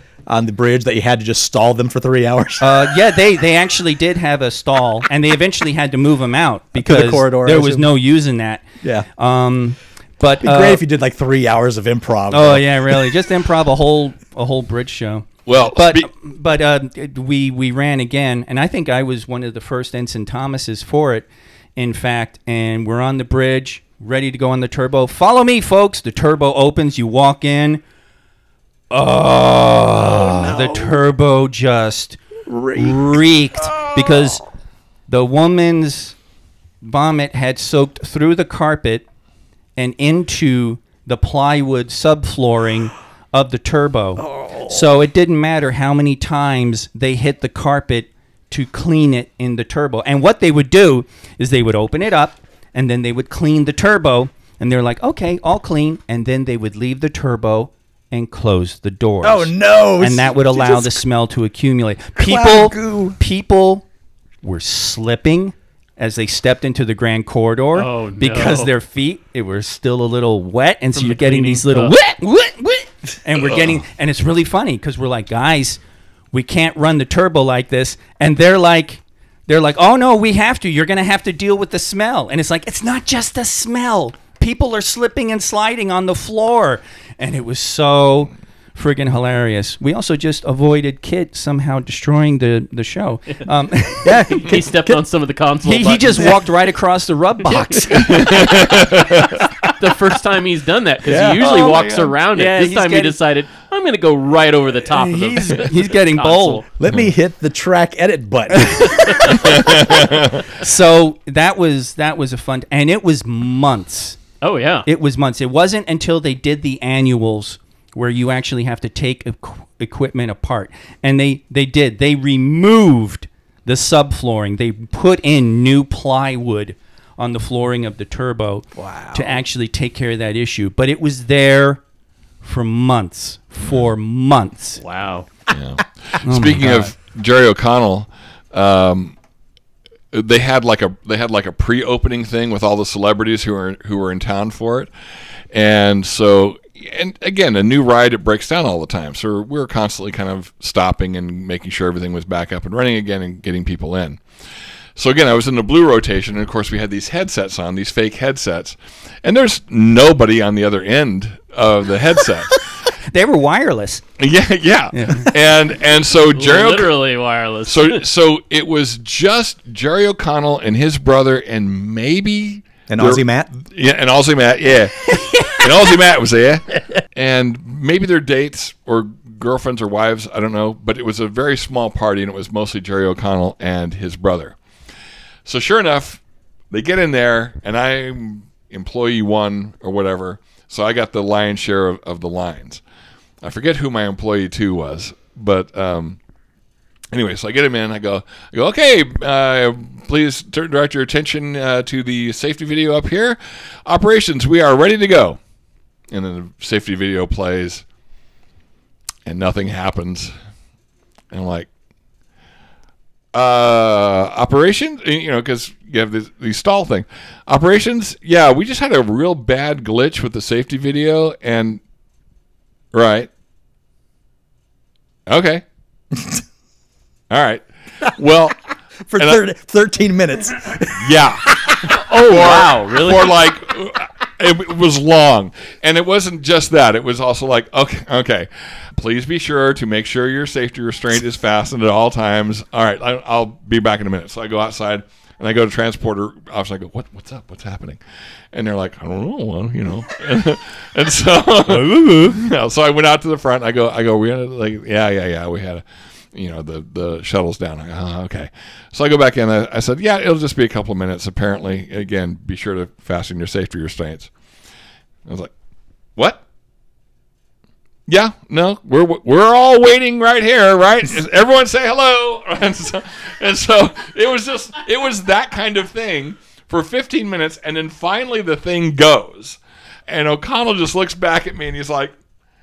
on the bridge that you had to just stall them for three hours? Uh, yeah, they, they actually did have a stall, and they eventually had to move them out because corridor, there was assume. no using that. yeah. Um, but It'd be uh, great if you did like three hours of improv. oh yeah, really, just improv a whole a whole bridge show. well, But spe- but uh, we we ran again, and I think I was one of the first ensign Thomases for it. In fact, and we're on the bridge, ready to go on the turbo. Follow me, folks. The turbo opens. You walk in. Oh, the turbo just reeked because the woman's vomit had soaked through the carpet and into the plywood subflooring of the turbo. So it didn't matter how many times they hit the carpet to clean it in the turbo. And what they would do is they would open it up and then they would clean the turbo and they're like, "Okay, all clean." And then they would leave the turbo and close the doors. Oh no! And that would allow the smell to accumulate. People people were slipping as they stepped into the grand corridor Oh, because no. their feet it were still a little wet and so you're the getting these little Ugh. wet wet wet and we're getting and it's really funny because we're like guys we can't run the turbo like this and they're like they're like oh no we have to. You're gonna have to deal with the smell. And it's like it's not just the smell. People are slipping and sliding on the floor. And it was so friggin' hilarious we also just avoided kit somehow destroying the the show um, yeah. he stepped on some of the console. he, he just walked right across the rub box the first time he's done that because Yeah. he usually Oh, walks around it. Yeah, this he's time he decided I'm going to go right over the top of he's, the. he's getting bold Let me hit the track edit button. so that was that was a fun and it was months Oh yeah. it was months it wasn't until they did the annuals where you actually have to take equ- equipment apart. And they they did. They removed the subflooring. They put in new plywood on the flooring of the turbo Wow. to actually take care of that issue. But it was there for months. For months. Wow. Yeah. Speaking of Jerry O'Connell, um, they had like a they had like a pre-opening thing with all the celebrities who were who were in town for it, and so and again a new ride it breaks down all the time. So we're constantly kind of stopping and making sure everything was back up and running again and getting people in. So again, I was in the blue rotation, and of course we had these headsets on, these fake headsets, and there's nobody on the other end of the headset. they were wireless yeah, yeah, and and so Jerry O'C- Literally wireless. so so it was just Jerry O'Connell and his brother and maybe And Aussie Matt. Yeah, and Aussie Matt, yeah. and Aussie Matt was there. And maybe their dates or girlfriends or wives, I don't know. But it was a very small party, and it was mostly Jerry O'Connell and his brother. So sure enough, they get in there, and I'm employee one or whatever. So I got the lion's share of, of the lines. I forget who my employee two was, but um, anyway, so I get him in. I go, I go, okay, uh, please turn, direct your attention uh, to the safety video up here. Operations, we are ready to go. And then the safety video plays, and nothing happens. And I'm like, uh, operations, you know, because you have the stall thing. Operations, yeah, we just had a real bad glitch with the safety video, and right, okay, all right, well, For And I- 13 minutes. yeah. Oh wow, really? or like it was long. And it wasn't just that. It was also like okay okay. Please be sure to make sure your safety restraint is fastened at all times. All right I, i'll be back in a minute. So i go outside and i go to transporter office. I go what, what's up? What's happening? And they're like i don't know well, you know. And, and so so i went out to the front. I go i go we had a, like yeah yeah yeah we had a you know the the shuttles down. Go, oh, okay, so I go back in. I, I said, yeah, it'll just be a couple of minutes. Apparently, again, be sure to fasten your safety restraints. I was like, what? Yeah, no, we're we're all waiting right here, right? Everyone say hello. And so, and so it was just it was that kind of thing for 15 minutes, and then finally the thing goes, and O'Connell just looks back at me and he's like.